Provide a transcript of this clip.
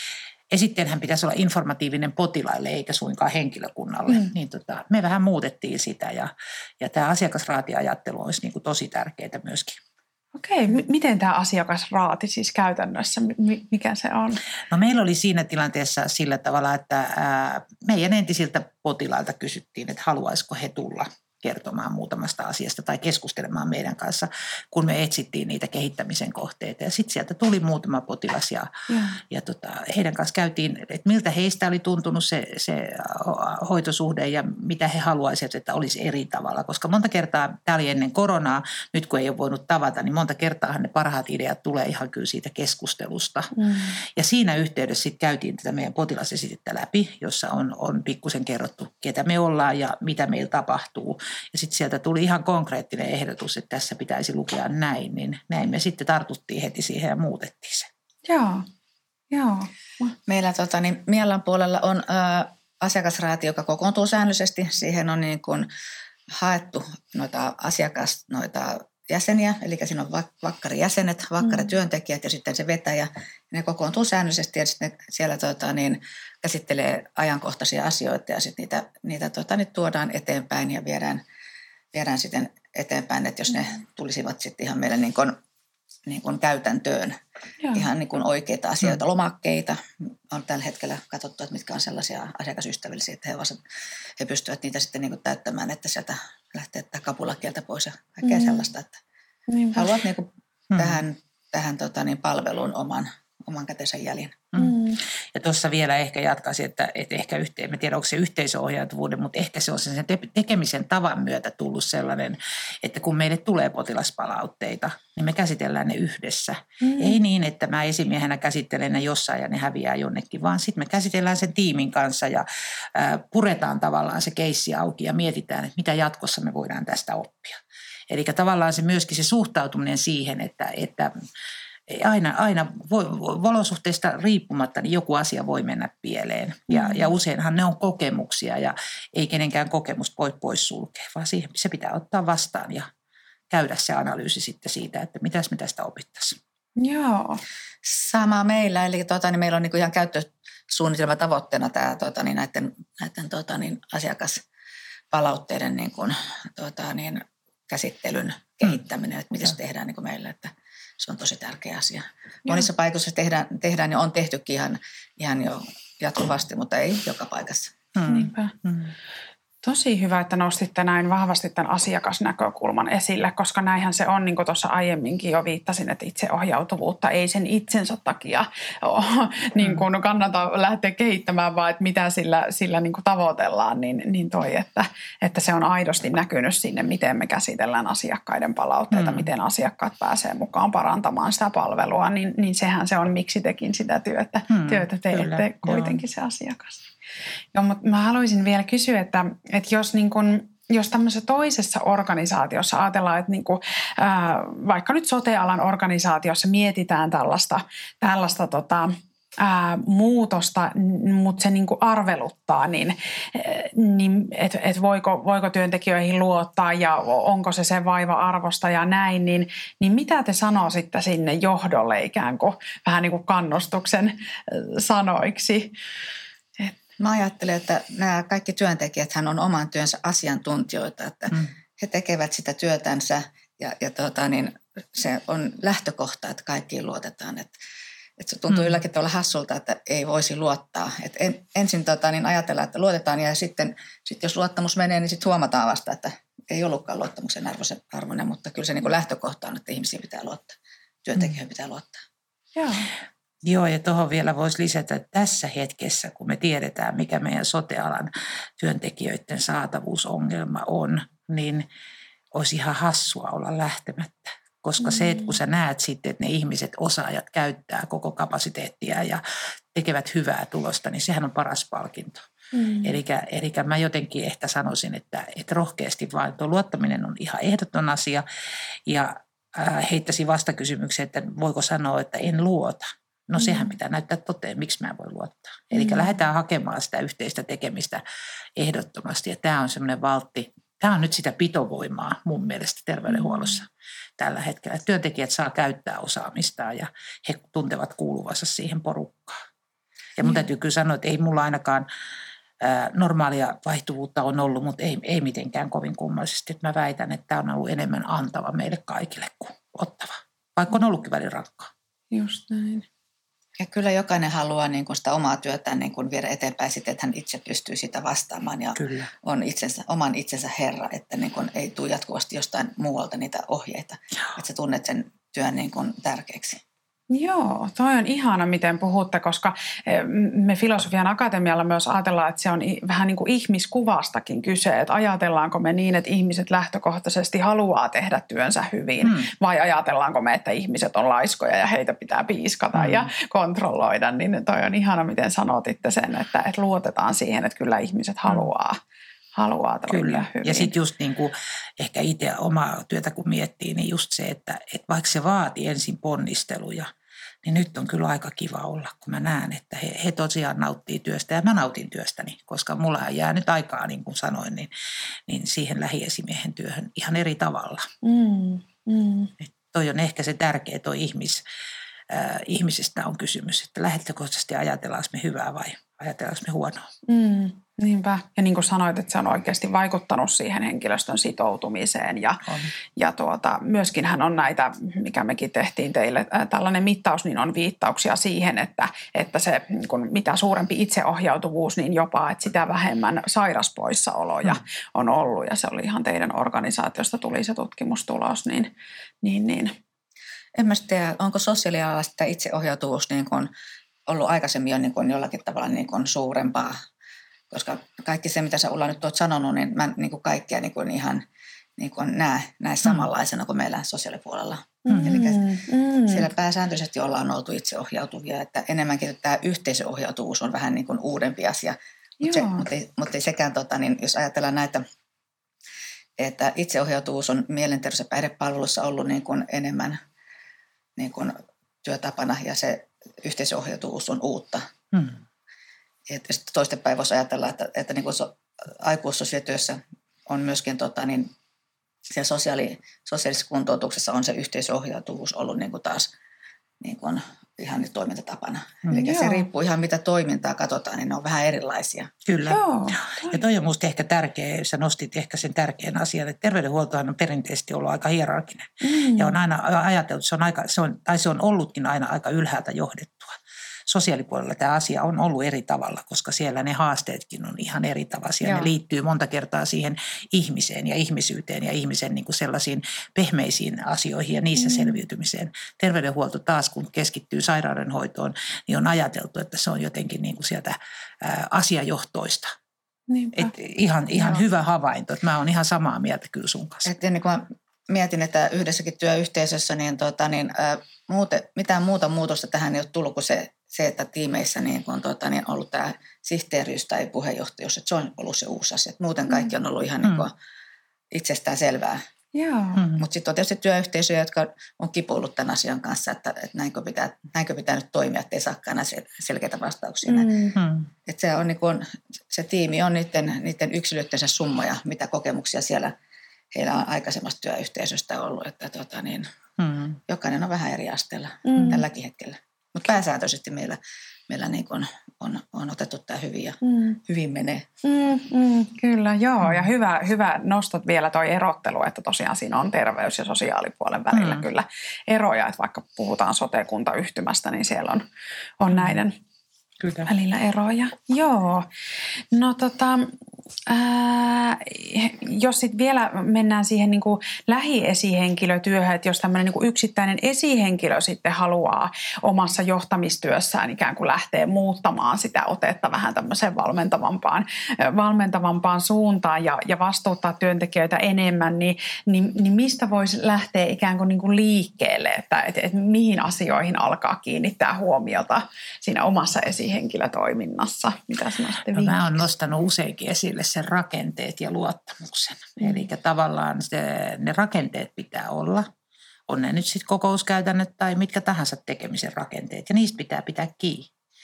Esitteenhän pitäisi olla informatiivinen potilaille eikä suinkaan henkilökunnalle. Mm. Niin tota, me vähän muutettiin sitä ja, ja tämä asiakasraatiajattelu olisi niin kuin tosi tärkeää myöskin. Okei, m- miten tämä asiakasraati siis käytännössä, m- mikä se on? No meillä oli siinä tilanteessa sillä tavalla, että ää, meidän entisiltä potilailta kysyttiin, että haluaisiko he tulla kertomaan muutamasta asiasta tai keskustelemaan meidän kanssa, kun me etsittiin niitä kehittämisen kohteita. Ja sitten sieltä tuli muutama potilas ja, ja. ja tota, heidän kanssa käytiin, että miltä heistä oli tuntunut se, se hoitosuhde ja mitä he haluaisivat, että olisi eri tavalla. Koska monta kertaa, tämä oli ennen koronaa, nyt kun ei ole voinut tavata, niin monta kertaa ne parhaat ideat tulee ihan kyllä siitä keskustelusta. Mm. Ja siinä yhteydessä sitten käytiin tätä meidän potilasesitettä läpi, jossa on, on pikkusen kerrottu, ketä me ollaan ja mitä meillä tapahtuu. Ja sitten sieltä tuli ihan konkreettinen ehdotus, että tässä pitäisi lukea näin, niin näin me sitten tartuttiin heti siihen ja muutettiin se. Joo, joo. Meillä tota, niin Miellan puolella on ä, asiakasraati, joka kokoontuu säännöllisesti. Siihen on niin kuin haettu noita asiakas, noita jäseniä, eli siinä on vakkarijäsenet, vakkarityöntekijät ja sitten se vetäjä. Ne kokoontuu säännöllisesti ja sitten siellä tota, niin, käsittelee ajankohtaisia asioita ja sitten niitä, niitä tota, niin tuodaan eteenpäin ja viedään, viedään sitten eteenpäin, että jos ne tulisivat sitten ihan meille niin kuin, niin kuin käytäntöön, Joo. ihan niin kuin oikeita asioita, mm. lomakkeita. On tällä hetkellä katsottu, että mitkä on sellaisia asiakasystävällisiä, että he, vasta, he pystyvät niitä sitten niin kuin täyttämään, että sieltä lähtee tämä kapulakieltä pois ja kaikkea mm. sellaista, että Niinpä. haluat niin kuin mm. tähän, tähän tota, niin palveluun oman, oman kätensä jäljen. Mm. Ja tuossa vielä ehkä jatkaisin, että, että ehkä yhteen, en tiedä onko se yhteisöohjautuvuuden, mutta ehkä se on sen tekemisen tavan myötä tullut sellainen, että kun meille tulee potilaspalautteita, niin me käsitellään ne yhdessä. Mm. Ei niin, että mä esimiehenä käsittelen ne jossain ja ne häviää jonnekin, vaan sitten me käsitellään sen tiimin kanssa ja äh, puretaan tavallaan se keissi auki ja mietitään, että mitä jatkossa me voidaan tästä oppia. Eli tavallaan se myöskin se suhtautuminen siihen, että, että aina, aina voi, olosuhteista riippumatta niin joku asia voi mennä pieleen. Ja, mm. ja useinhan ne on kokemuksia ja ei kenenkään kokemus voi pois sulkea, vaan siihen, se pitää ottaa vastaan ja käydä se analyysi sitten siitä, että mitäs me tästä opittaisiin. Joo. Sama meillä, eli tota, niin meillä on niin ihan käyttösuunnitelma tavoitteena tämä tota, niin näiden, näiden tota, niin asiakaspalautteiden niin kuin, tota, niin käsittelyn mm. kehittäminen, että miten se tehdään niin kuin meillä, että se on tosi tärkeä asia. Monissa paikoissa tehdään, tehdään ja on tehtykin ihan, ihan jo jatkuvasti, mutta ei joka paikassa. Mm. Niinpä. Mm. Tosi hyvä, että nostitte näin vahvasti tämän asiakasnäkökulman esille, koska näinhän se on, niin kuin tuossa aiemminkin jo viittasin, että itseohjautuvuutta ei sen itsensä takia ole, niin kuin mm. kannata lähteä kehittämään, vaan että mitä sillä, sillä niin kuin tavoitellaan, niin, niin toi, että, että se on aidosti näkynyt sinne, miten me käsitellään asiakkaiden palautteita, mm. miten asiakkaat pääsee mukaan parantamaan sitä palvelua, niin, niin sehän se on, miksi tekin sitä työtä, mm, työtä teette kyllä, kuitenkin joo. se asiakas. Joo, mutta mä haluaisin vielä kysyä, että, että jos niin kun, jos tämmöisessä toisessa organisaatiossa ajatellaan, että niin kuin, ää, vaikka nyt sote-alan organisaatiossa mietitään tällaista, tällaista tota, ää, muutosta, mutta se niin kuin arveluttaa, niin, niin että et voiko, voiko työntekijöihin luottaa ja onko se se vaiva arvosta ja näin, niin, niin mitä te sanoisitte sinne johdolle ikään kuin vähän niin kuin kannustuksen sanoiksi? Mä ajattelen, että nämä kaikki työntekijät hän on oman työnsä asiantuntijoita, että mm. he tekevät sitä työtänsä ja, ja tota, niin se on lähtökohta, että kaikkiin luotetaan. Että, että se tuntuu mm. ylläkin tavalla hassulta, että ei voisi luottaa. Että en, ensin tota, niin ajatellaan, että luotetaan ja sitten sit jos luottamus menee, niin sitten huomataan vasta, että ei ollutkaan luottamuksen arvoisen, arvoinen, mutta kyllä se niin lähtökohta on, että ihmisiä pitää luottaa, työntekijöihin mm. pitää luottaa. Joo. Joo, ja tuohon vielä voisi lisätä, että tässä hetkessä, kun me tiedetään, mikä meidän sotealan työntekijöiden saatavuusongelma on, niin olisi ihan hassua olla lähtemättä. Koska se, että kun sä näet sitten, että ne ihmiset, osaajat käyttää koko kapasiteettia ja tekevät hyvää tulosta, niin sehän on paras palkinto. Mm. Eli mä jotenkin ehkä sanoisin, että, että rohkeasti vaan tuo luottaminen on ihan ehdoton asia. Ja äh, heittäisin vastakysymyksen, että voiko sanoa, että en luota. No sehän mm. pitää näyttää toteen, miksi mä voin luottaa. Eli mm. lähdetään hakemaan sitä yhteistä tekemistä ehdottomasti. Ja tämä on semmoinen valtti, tämä on nyt sitä pitovoimaa mun mielestä terveydenhuollossa mm. tällä hetkellä. Työntekijät saa käyttää osaamistaan ja he tuntevat kuuluvansa siihen porukkaan. Ja mun mm. täytyy kyllä sanoa, että ei mulla ainakaan normaalia vaihtuvuutta on ollut, mutta ei, ei mitenkään kovin kummallisesti. Mä väitän, että tämä on ollut enemmän antava meille kaikille kuin ottava, vaikka on ollutkin välin rankkaa. Just näin. Ja kyllä jokainen haluaa niin kuin sitä omaa työtään niin kuin viedä eteenpäin sitten, että hän itse pystyy sitä vastaamaan ja kyllä. on itsensä, oman itsensä herra, että niin kuin ei tule jatkuvasti jostain muualta niitä ohjeita, Joo. että sä tunnet sen työn niin kuin tärkeäksi. Joo, toi on ihana, miten puhutte, koska eh, me Filosofian Akatemialla myös ajatellaan, että se on vähän niin kuin ihmiskuvastakin kyse, että ajatellaanko me niin, että ihmiset lähtökohtaisesti haluaa tehdä työnsä hyvin, hmm. vai ajatellaanko me, että ihmiset on laiskoja ja heitä pitää piiskata hmm. ja kontrolloida, niin toi on ihana, miten sanotitte sen, että, että luotetaan siihen, että kyllä ihmiset hmm. haluaa haluaa toimia Kyllä. hyvin. Ja sitten just niin kuin ehkä itse omaa työtä kun miettii, niin just se, että, että vaikka se vaatii ensin ponnisteluja, niin nyt on kyllä aika kiva olla, kun mä näen, että he, he tosiaan nauttii työstä ja mä nautin työstäni, koska mulla jää nyt aikaa, niin kuin sanoin, niin, niin siihen lähiesimiehen työhön ihan eri tavalla. Mm, mm. toi on ehkä se tärkeä toi ihmis, äh, ihmisistä on kysymys, että lähettökohtaisesti ajatellaan me hyvää vai ajatellaan me huonoa. Mm. Niinpä. Ja niin kuin sanoit, että se on oikeasti vaikuttanut siihen henkilöstön sitoutumiseen. Ja, ja tuota, myöskin hän on näitä, mikä mekin tehtiin teille, tällainen mittaus, niin on viittauksia siihen, että, että se niin kuin mitä suurempi itseohjautuvuus, niin jopa, että sitä vähemmän sairaspoissaoloja mm. on ollut. Ja se oli ihan teidän organisaatiosta tuli se tutkimustulos. Niin, niin, niin. En mä tiedä, onko sosiaalialalla sitä itseohjautuvuus niin kuin ollut aikaisemmin jo niin kuin jollakin tavalla niin kuin suurempaa koska kaikki se, mitä sä Ulla nyt oot sanonut, niin mä niin kuin kaikkia niin kuin ihan niin kuin näe, näe mm. samanlaisena kuin meillä sosiaalipuolella. Mm. Eli mm. siellä pääsääntöisesti ollaan oltu itseohjautuvia, että enemmänkin tämä yhteisöohjautuvuus on vähän niin kuin uudempi asia. Mutta, se, mutta, ei, mutta ei sekään, tota, niin jos ajatellaan näitä, että itseohjautuvuus on mielenterveys- ja päihdepalvelussa ollut niin kuin enemmän niin kuin työtapana ja se yhteisöohjautuvuus on uutta. Mm. Et sitten toistepäin voisi ajatella, että, että niin kuin so, aikuissosiaalityössä on myöskin tota, niin siellä sosiaali, sosiaalisessa kuntoutuksessa on se yhteisohjautuvuus ollut niin kuin taas niin kuin ihan nyt toimintatapana. Mm, Eli joo. se riippuu ihan mitä toimintaa katsotaan, niin ne on vähän erilaisia. Kyllä. Joo. Ja toi on minusta ehkä tärkeä, sä nostit ehkä sen tärkeän asian, että terveydenhuoltohan on perinteisesti ollut aika hierarkinen. Mm. Ja on aina ajateltu, se on aika, se on, tai se on ollutkin aina aika ylhäältä johdettua sosiaalipuolella tämä asia on ollut eri tavalla, koska siellä ne haasteetkin on ihan eri tavalla. Ne liittyy monta kertaa siihen ihmiseen ja ihmisyyteen ja ihmisen niin kuin sellaisiin pehmeisiin asioihin ja niissä mm. selviytymiseen. Terveydenhuolto taas, kun keskittyy sairaudenhoitoon, niin on ajateltu, että se on jotenkin niin kuin sieltä ää, asiajohtoista. Et ihan ihan hyvä havainto, että mä oon ihan samaa mieltä kyllä sun kanssa. Et niin kuin mietin, että yhdessäkin työyhteisössä niin, tota, niin, ää, muute, mitään muuta muutosta tähän ei ole tullut kuin se se, että tiimeissä niin on tuota, niin ollut tämä sihteeriys tai puheenjohtajuus, että se on ollut se uusi asia. Että muuten kaikki on ollut ihan niin kuin mm. itsestään selvää. Joo. Mm. Mutta sitten on tietysti työyhteisöjä, jotka on kipuillut tämän asian kanssa, että, että näinkö, pitää, näinkö pitää nyt toimia, ettei saakaan selkeitä vastauksia. Mm. Mm. Että se, on niin kun, se tiimi on niiden, niiden yksilöittensä summa ja mitä kokemuksia siellä heillä on aikaisemmasta työyhteisöstä ollut. Että tota niin, mm. Jokainen on vähän eri asteella mm. tälläkin hetkellä. Mutta pääsääntöisesti meillä meillä niin kuin on, on otettu tämä hyvin ja mm. hyvin menee. Mm, mm, kyllä, joo. Ja hyvä, hyvä nostot vielä toi erottelu, että tosiaan siinä on terveys- ja sosiaalipuolen välillä mm. kyllä eroja. Että vaikka puhutaan sote-kuntayhtymästä, niin siellä on, on näiden Kyllä. välillä eroja. Joo. No tota, ää, jos sitten vielä mennään siihen niin kuin lähiesihenkilötyöhön, että jos tämmöinen niin yksittäinen esihenkilö sitten haluaa omassa johtamistyössään ikään kuin lähteä muuttamaan sitä otetta vähän tämmöiseen valmentavampaan, valmentavampaan suuntaan ja, ja vastuuttaa työntekijöitä enemmän, niin, niin, niin mistä voisi lähteä ikään kuin, niin kuin liikkeelle, että et, et mihin asioihin alkaa kiinnittää huomiota siinä omassa esihenkilötoiminnassa? Mitä no, mä oon nostanut useinkin esille ihmisille sen rakenteet ja luottamuksen. Mm. Eli tavallaan se, ne rakenteet pitää olla. On ne nyt sitten kokouskäytännöt tai mitkä tahansa tekemisen rakenteet ja niistä pitää pitää kiinni.